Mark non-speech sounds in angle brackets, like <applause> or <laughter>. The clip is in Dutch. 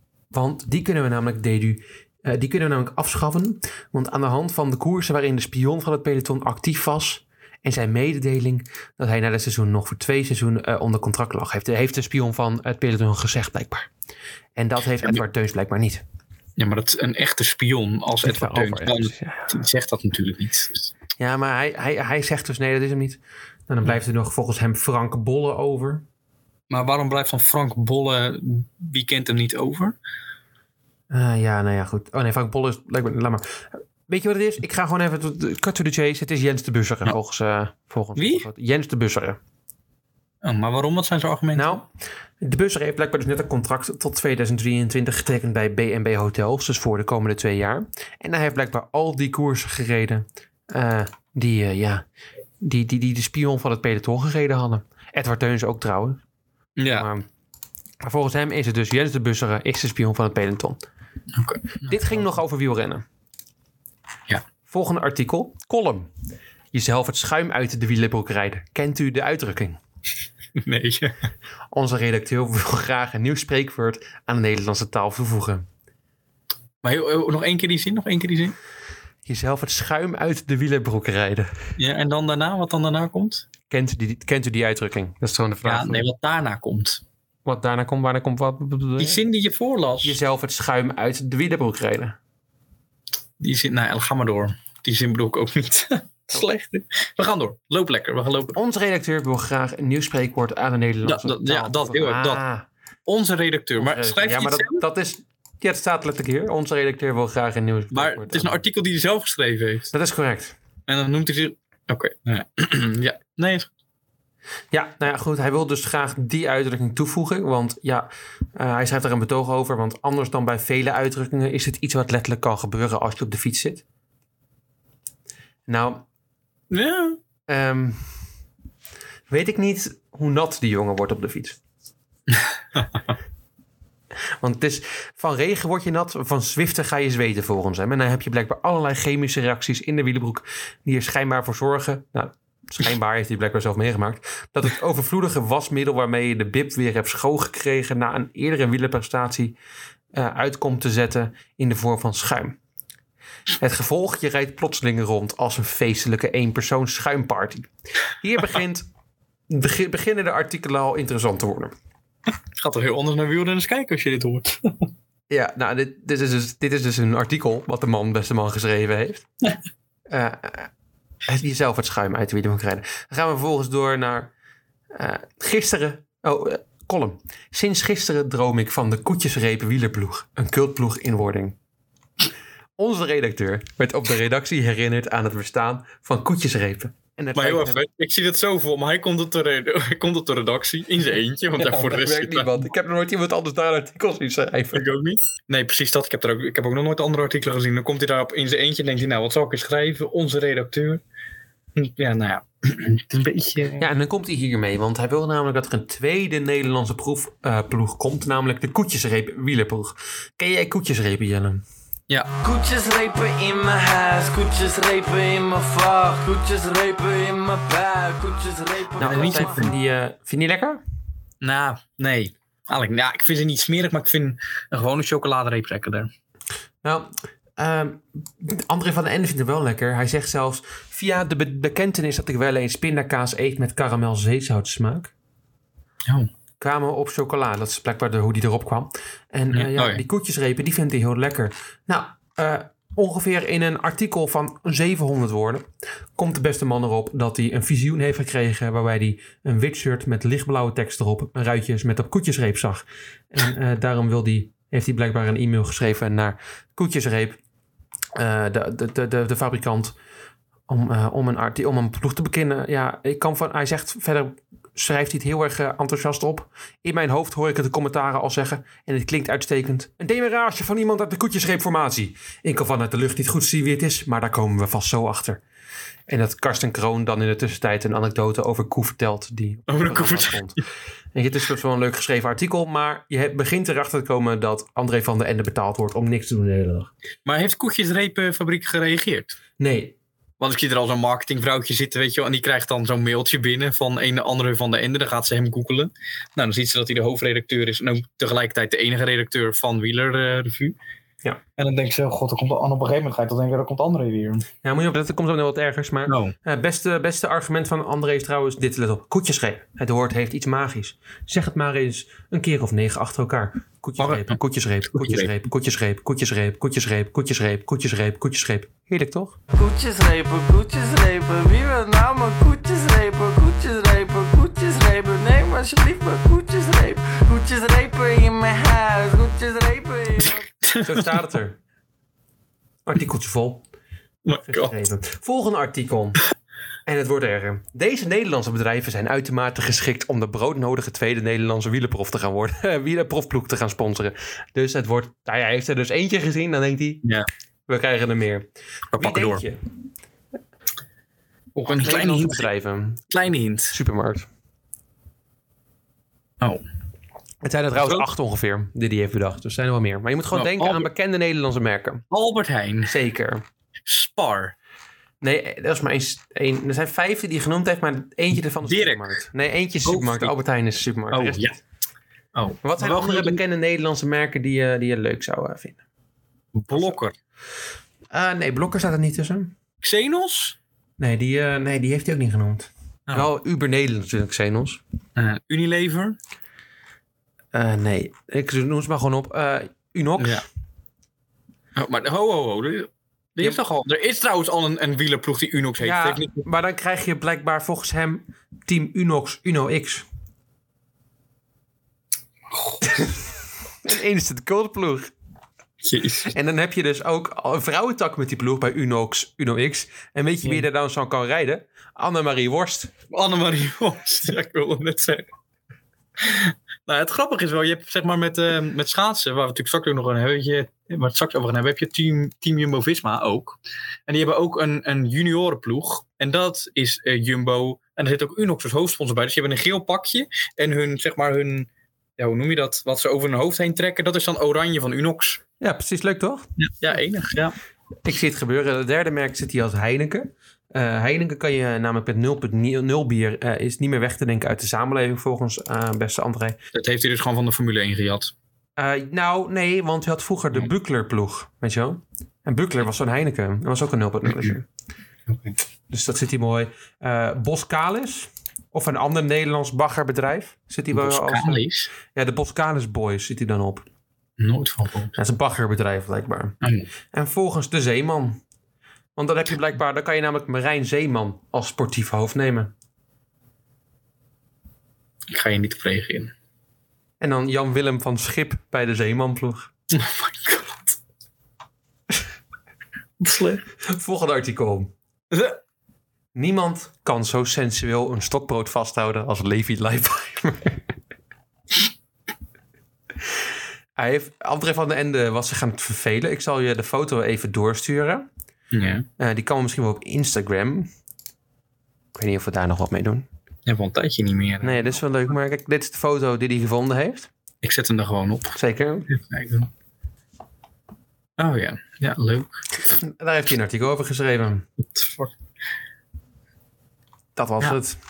Want die kunnen we namelijk dedu, die kunnen we namelijk afschaffen. Want aan de hand van de koersen waarin de spion van het peloton actief was... en zijn mededeling dat hij na het seizoen nog voor twee seizoenen eh, onder contract lag... Heeft, heeft de spion van het peloton gezegd blijkbaar. En dat heeft Edward Teuns blijkbaar niet. Ja, maar dat is een echte spion als Zit Edward Teuns. Dan, ja. die zegt dat natuurlijk niet. Dus- Ja, maar hij, hij, hij zegt dus nee, dat is hem niet. En dan blijft er nog volgens hem Frank Bolle over... Maar waarom blijft van Frank Bolle, wie kent hem niet over? Ah, ja, nou ja, goed. Oh nee, Frank Bolle is... Laat maar. Weet je wat het is? Ik ga gewoon even... tot- Cut to the chase. Het is Jens de Busseren, Ja. volgens, eh volgens... Wie? Jens de Busseren. Oh, maar waarom? Wat zijn zijn argumenten? Nou, de Busseren heeft blijkbaar dus net een contract tot 2023 getekend bij B&B Hotels. Dus voor de komende twee jaar. En hij heeft blijkbaar al die koersen gereden. eh, die, eh, ja... Die, die, die de spion van het peloton gereden hadden. Edward Teuns ook trouwens. ja, Maar, maar volgens hem is het dus Jens de Busseren is de spion van het peloton. Oké. Dit ging nog over wielrennen. Ja. Volgende artikel. Column. Jezelf het schuim uit de wielenbroek rijden. Kent u de uitdrukking? <laughs> Nee. <laughs> Onze redacteur wil graag een nieuw spreekwoord aan de Nederlandse taal toevoegen. Maar nog één keer die zin, nog één keer die zin. Jezelf het schuim uit de wielerbroek rijden. Ja, en dan daarna, wat dan daarna komt? Kent u die, kent u die uitdrukking? Dat is gewoon de vraag. Ja, nee, wat daarna komt. Wat daarna komt, waarna komt wat? Die zin die je voorlas. Jezelf het schuim uit de wielerbroek rijden. Die zin, nou, ga maar door. Die zin bedoel ik ook niet. <laughs> Slecht. We gaan door. Loop lekker. We gaan lopen. Onze redacteur wil graag een nieuw spreekwoord aan de Nederlandse Ja, dat- ja, taal dat, heel erg, dat. Ah, Onze redacteur. Maar schrijf ja, maar dat, dat is... Ja, het staat letterlijk hier. Onze redacteur wil graag een nieuw spreekwoord. Maar het is een artikel die hij zelf geschreven heeft. Dat is correct. En dan noemt hij zich... Oké, nou ja. <clears throat> ja. Nee, is- Ja, nou ja, goed. Hij wil dus graag die uitdrukking toevoegen. Want ja, eh, hij schrijft er een betoog over. Want anders dan bij vele uitdrukkingen is het iets wat letterlijk kan gebeuren als je op de fiets zit. Nou, ja. ehm, weet ik niet hoe nat die jongen wordt op de fiets. <laughs> Want het is, van regen word je nat, van zwiften ga je zweten volgens hem. En dan heb je blijkbaar allerlei chemische reacties in de wielenbroek die er schijnbaar voor zorgen. Nou, schijnbaar heeft hij blijkbaar zelf meegemaakt. Dat het overvloedige wasmiddel waarmee je de bib weer hebt schoongekregen na een eerdere wielerprestatie eh uitkomt te zetten in de vorm van schuim. Het gevolg, je rijdt plotseling rond als een feestelijke eenpersoons schuimparty. Hier begint, begi- beginnen de artikelen al interessant te worden. Het gaat toch heel anders naar wielrenners kijken als je dit hoort. <laughs> Ja, nou, dit, dit, is dus, dit is dus een artikel wat de man, beste man, geschreven heeft. Het <laughs> jezelf het schuim uit de wielen moet rijden. Dan gaan we vervolgens door naar eh, gisteren. Oh, eh, column. Sinds gisteren droom ik van de koetjesrepen wielerploeg. Een cultploeg in wording. Onze redacteur werd op de redactie herinnerd aan het bestaan van koetjesrepen. En Maar heel even, ik zie het zo voor, maar hij komt op de, <laughs> hij komt op de redactie in zijn eentje. Want Ja, daarvoor de dat rest werkt zit niemand. Ik heb nog nooit iemand anders daar een artikel zien schrijven. Ik ook niet. Nee, precies dat. Ik heb, er ook, ik heb ook nog nooit andere artikelen gezien. Dan komt hij daarop in zijn eentje en denkt hij, nou, wat zal ik eens schrijven? Onze redacteur. Ja, nou ja. <clears throat> Een beetje... Ja, en dan komt hij hiermee, want hij wil namelijk dat er een tweede Nederlandse proef, eh, ploeg komt, namelijk de koetjesreep wielerploeg. Ken jij koetjesrepen, Jelle? Ja, Koetjesrepen in mijn huis, koetjesrepen in mijn vacht, koetjesrepen in mijn buik, koetjesrepen Nou, niet niet zo vind je die, eh, vind je die lekker? nou, nee. Eigenlijk, ja, ik vind ze niet smerig, maar ik vind een gewone chocoladereep lekkerder. Nou, ehm, André van den Ende vindt het wel lekker. Hij zegt zelfs, via de be- bekentenis dat ik wel eens pindakaas eet met karamel zeezoutsmaak, Oh. Kwamen op chocola. Dat is blijkbaar de, hoe die erop kwam. En Ja, eh, ja, oh ja. die koetjesrepen, die vindt hij heel lekker. Nou, eh, ongeveer in een artikel van 700 woorden komt de beste man erop dat hij een visioen heeft gekregen waarbij hij een wit shirt met lichtblauwe tekst erop, een ruitjes met op koetjesreep zag. En eh, daarom wil die, heeft hij blijkbaar een e-mail geschreven naar koetjesreep, de, de, de, de, fabrikant, om, om, een om een ploeg te bekennen. Ja, ik kan van, hij zegt verder, schrijft hij het heel erg eh, enthousiast op. In mijn hoofd hoor ik het de commentaren al zeggen. En het klinkt uitstekend. Een demarage van iemand uit de koetjesreepformatie. Ik kan vanuit de lucht niet goed zien wie het is, maar daar komen we vast zo achter. En dat Karsten Kroon dan in de tussentijd een anekdote over koe vertelt. Die Over de koe vertelt. En het is wel een leuk geschreven artikel. Maar je begint erachter te komen dat André van der Ende betaald wordt om niks te doen de hele dag. Maar heeft Koetjesrepenfabriek gereageerd? Nee, Want ik zie er al zo'n marketingvrouwtje zitten, weet je wel. En die krijgt dan zo'n mailtje binnen van een andere van de Ende. Dan gaat ze hem googelen. Nou, dan ziet ze dat hij de hoofdredacteur is. En ook tegelijkertijd de enige redacteur van Wieler eh, Revue. Ja. En dan denk ze, oh god, er komt, op een gegeven moment ga je toch denken, er komt André weer. ja, moet je opletten, er komt zo nog wat ergers. Maar Nou, Het beste, beste argument van André is trouwens dit, let op. Koetjesreep. Het woord heeft iets magisch. Zeg het maar eens een keer of negen achter elkaar. Koetjesreep, koetjesreep, koetjesreep, koetjesreep, koetjesreep, koetjesreep, koetjesreep, koetjesreep, koetjesreep. Heerlijk toch? Koetjesrepen, koetjesrepen, wie wil nou mijn koetjesrepen, koetjesrepen, koetjesrepen, neem alsjeblieft mijn koetjesreep, koetjesrepen in mijn huis, koetjesrepen in mijn... Zo <laughs> staat het er. Artikeltje vol. Geschreven. Volgende artikel. En het wordt erger. Deze Nederlandse bedrijven zijn uitermate geschikt om de broodnodige tweede Nederlandse wielerprof te gaan worden. <laughs> wielerprofploeg te gaan sponsoren. Dus het wordt, nou ja, hij heeft er dus eentje gezien. Dan denkt hij, Ja, we krijgen er meer. we pakken door. je? Ook een kleine hint. bedrijven. Kleine hint. Supermarkt. Oh. Het zijn er trouwens acht ongeveer, die die heeft bedacht. Dus er zijn er wel meer. Maar je moet gewoon Nou, denken aan bekende Nederlandse merken. Albert Heijn. Zeker. Spar. Nee, er is maar één, één. Er zijn vijf die hij genoemd heeft, maar eentje ervan is de Dirk. supermarkt. Nee, eentje is de Oh, supermarkt. Albert Heijn is de supermarkt. Oh, ja. Oh. Wat zijn andere bekende Nederlandse merken die, je- die je leuk zou eh, vinden? Blokker. Eh, nee, Blokker staat er niet tussen. Xenos? Nee, die, eh, nee, die heeft hij ook niet genoemd. Oh. Wel Uber Nederland natuurlijk, Xenos. Eh, Unilever? Eh, nee, ik noem ze maar gewoon op. Eh, Unox. Ja. Oh, maar ho, ho, ho. Is, toch al, er is trouwens al een, een wielerploeg die Unox heet. Ja, niet- maar dan krijg je blijkbaar volgens hem Team Unox Uno X. en <laughs> één is de cultploeg. Jezus. En dan heb je dus ook een vrouwentak met die ploeg bij Unox Uno X. En weet je wie er dan zo kan rijden? Annemarie Worst. Annemarie Worst. <laughs> Ja, ik wilde het net zeggen. Nou, het grappige is wel, je hebt zeg maar met, eh, met schaatsen, waar we natuurlijk straks ook nog een hebben, je, waar we het straks over gaan hebben, heb je team, team Jumbo-Visma ook. En die hebben ook een, een juniorenploeg. En dat is eh, Jumbo. En er zit ook Unox als hoofdsponsor bij. Dus die hebben een geel pakje. En hun, zeg maar, hun, ja, hoe noem je dat? Wat ze over hun hoofd heen trekken, dat is dan oranje van Unox. Ja, precies leuk toch? Ja, enig, ja. Ik zie het gebeuren. De derde merk zit hier als Heineken. Eh, Heineken kan je namelijk met 0,0 bier eh, is niet meer weg te denken uit de samenleving volgens eh, beste André. Dat heeft hij dus gewoon van de Formule 1 gejat. Eh, nou, nee, want je had vroeger de Buckler ploeg, weet je wel? En Buckler was zo'n Heineken. Dat was ook een 0,0 bier. Dus dat zit hier mooi. Eh Boskalis, of een ander Nederlands baggerbedrijf. Zit hier wel als... Boskalis? Ja, de Boskalis Boys zit hij dan op. Nooit van gehoord. Dat is een baggerbedrijf blijkbaar. Oh. En volgens de Zeeman. Want dan heb je blijkbaar, dan kan je namelijk Marijn Zeeman als sportief hoofd nemen. Ik ga je niet op reageren. En dan Jan Willem van Schip bij de Zeemanploeg. <laughs> Oh my god. <laughs> Slecht. Volgende artikel. Niemand kan zo sensueel een stokbrood vasthouden als Levi Leipheimer. <laughs> Hij heeft, André van den Ende was zich aan het vervelen. Ik zal je de foto even doorsturen. Ja. Eh, die kan misschien wel op Instagram. Ik weet niet of we daar nog wat mee doen. Heb al een tijdje niet meer. Nee, dit is wel leuk. Maar kijk, dit is de foto die hij gevonden heeft. Ik zet hem er gewoon op. Zeker. Even kijken. Oh ja, ja, leuk. Daar heeft hij een artikel over geschreven. What the fuck? Dat was Ja. het.